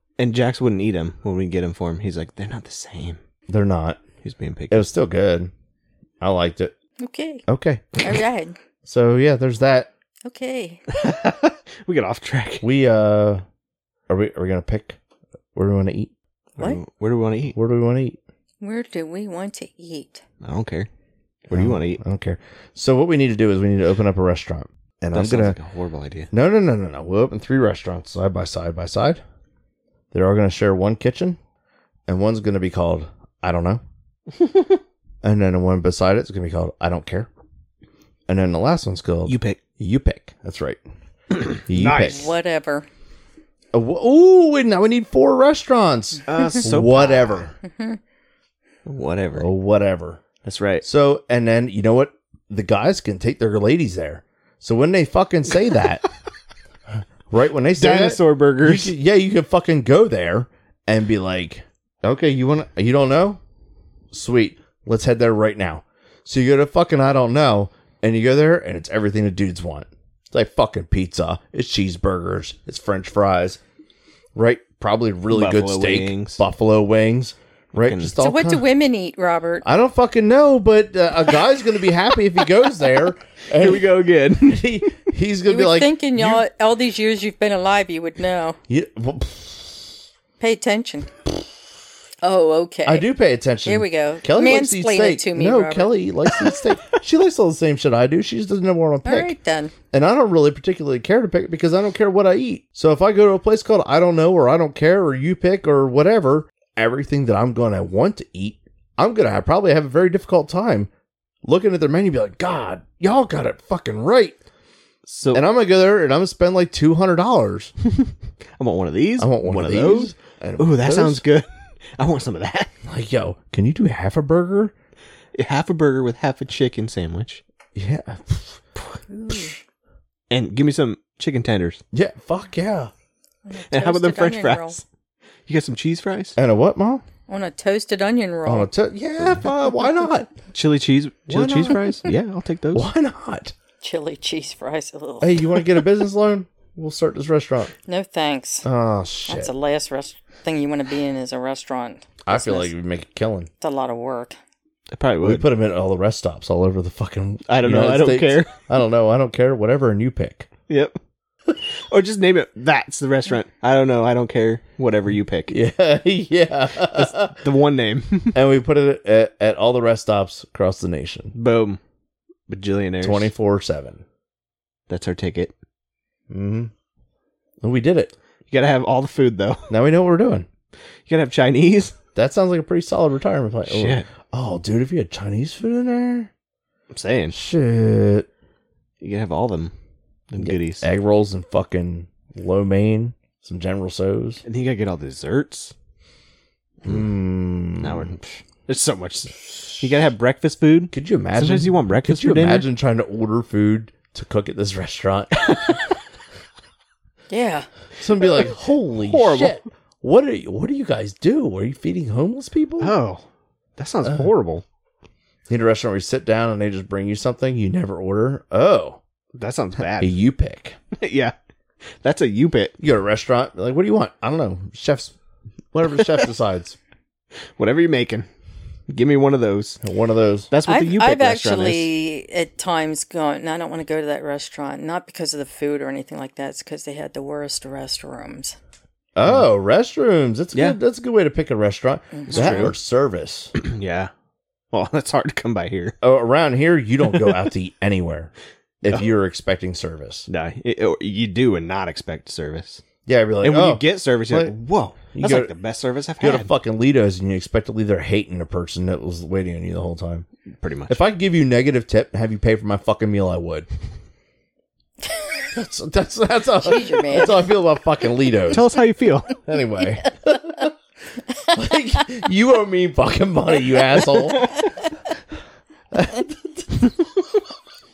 And Jax wouldn't eat them when we get them for him. He's like, they're not the same. They're not. He's being It picky. was still good. I liked it. Okay. Okay. All right. So yeah, there's that. Okay. we got off track. We uh are we are we gonna pick where do we wanna eat? What? Where do we want to eat? Where do we wanna eat? Where do we want to eat? I don't care. Where do you want to eat? I don't care. So what we need to do is we need to open up a restaurant. And That I'm sounds gonna like a horrible idea. No no no no no. We'll open three restaurants side by side by side. They're all gonna share one kitchen and one's gonna be called I don't know. and then the one beside it's gonna be called I don't care. And then the last one's called You pick. You pick. That's right. you Nice. pick. Whatever. Uh, wh- Ooh, and now we need four restaurants. Uh, whatever. Whatever. Oh, whatever. That's right. So, and then you know what? The guys can take their ladies there. So when they fucking say that, right when they say that, Dinosaur you burgers. should- yeah, you could fucking go there and be like, okay, you want to you don't know? Sweet, let's head there right now. So you go to fucking I don't know, and you go there, and it's everything the dudes want. It's like fucking pizza, it's cheeseburgers, it's French fries, right? Probably really good Buffalo steak, wings. buffalo wings, right? Fucking- Just So all what kind- do women eat, Robert? I don't fucking know, but uh, a guy's gonna be happy if he goes there. And Here we go again. He, he's gonna You be would like, think in y'all, all these years you've been alive, you would know. "You- well, pff, Pay attention. Oh, okay. I do pay attention. Here we go. Kelly likes to eat Mansplain steak. it to me, no, Robert. Kelly likes to eat steak. She likes all the same shit I do. She just doesn't know what I'm All pick. right then. And I don't really particularly care to pick because I don't care what I eat. So if I go to a place called I don't know or I don't care or you pick or whatever, everything that I'm gonna want to eat, I'm gonna have, probably have a very difficult time looking at their menu and be like, God, y'all got it fucking right. So And I'm gonna go there and I'm gonna spend like two hundred dollars. I want one of these. I want one, of, those. and Ooh, one that of sounds good. I want some of that. those. like, yo, can you do half a burger? Half a burger with half a chicken sandwich, Yeah, and give me some chicken tenders. yeah, fuck yeah. And how about them Toasted French onion fries? roll. You got some cheese fries? And a what, mom? On a toasted onion On roll. a to- yeah, fi- why not? Chili cheese? Chili not? cheese fries? Yeah, I'll take those. Why not? Chili cheese fries. Ugh. Hey, you want to get a business loan? We'll start this restaurant. No thanks. Oh That's shit! the last rest- thing you want to be in is a restaurant. I feel like we'd make a killing. It's a lot of work. I probably We would. put them at all the rest stops all over the fucking. I don't know. United I don't States. care. I don't know. I don't care. Whatever, and you pick. Yep. or just name it. That's the restaurant. I don't know. I don't care. Whatever you pick. Yeah, yeah. The one name. and we put it at, at all the rest stops across the nation, Boom. Bajillionaires. twenty four seven. That's our ticket. Mm-hmm. And we did it. You gotta have all the food though. Now we know what we're doing. You gotta have Chinese. That sounds like a pretty solid retirement plan. Oh, Shit. Oh, dude, if you had Chinese food in there, I'm saying. shit. You gotta have all them. Them goodies. Egg rolls and fucking lo mein, some General So's. And then you gotta get all the desserts. Mm. Now we're psh, there's so much. You gotta have breakfast food. Could you imagine? Sometimes you want breakfast Could you for dinner? imagine trying to order food to cook at this restaurant? Yeah. Someone be like, "Holy Horrible. shit! What are you? What do you guys do? Are you feeding homeless people?" Oh, that sounds Uh. horrible. Need a restaurant where you sit down and they just bring you something you never order. Oh, That sounds a bad. you pick. yeah, that's a you bit. You go to a restaurant, be like, "What do you want?" I don't know. Chef's, whatever the chef decides. Whatever you're making, give me one of those. One of those. That's what I've, the you I've bit restaurant is. actually at times gone, and I don't want to go to that restaurant, not because of the food or anything like that. It's because they had the worst restrooms. Oh, restrooms. That's Yeah. good. That's a good way to pick a restaurant. That or service. Yeah. Well, that's hard to come by here. oh, around here, you don't go out to eat anywhere if you're expecting service. No, it- or you do and not expect service. Yeah, I'd be like, and when oh, you get service, you're like, like, whoa, you that's go like to- the best service I've you had. go to fucking Lido's and you expect to leave there hating the person that was waiting on you the whole time. Pretty much. If I could give you negative tip and have you pay for my fucking meal, I would. that's that's that's how, Jeez, your man. that's how I feel about fucking Lido's. Tell us how you feel. Anyway. like, you owe me fucking money, you asshole.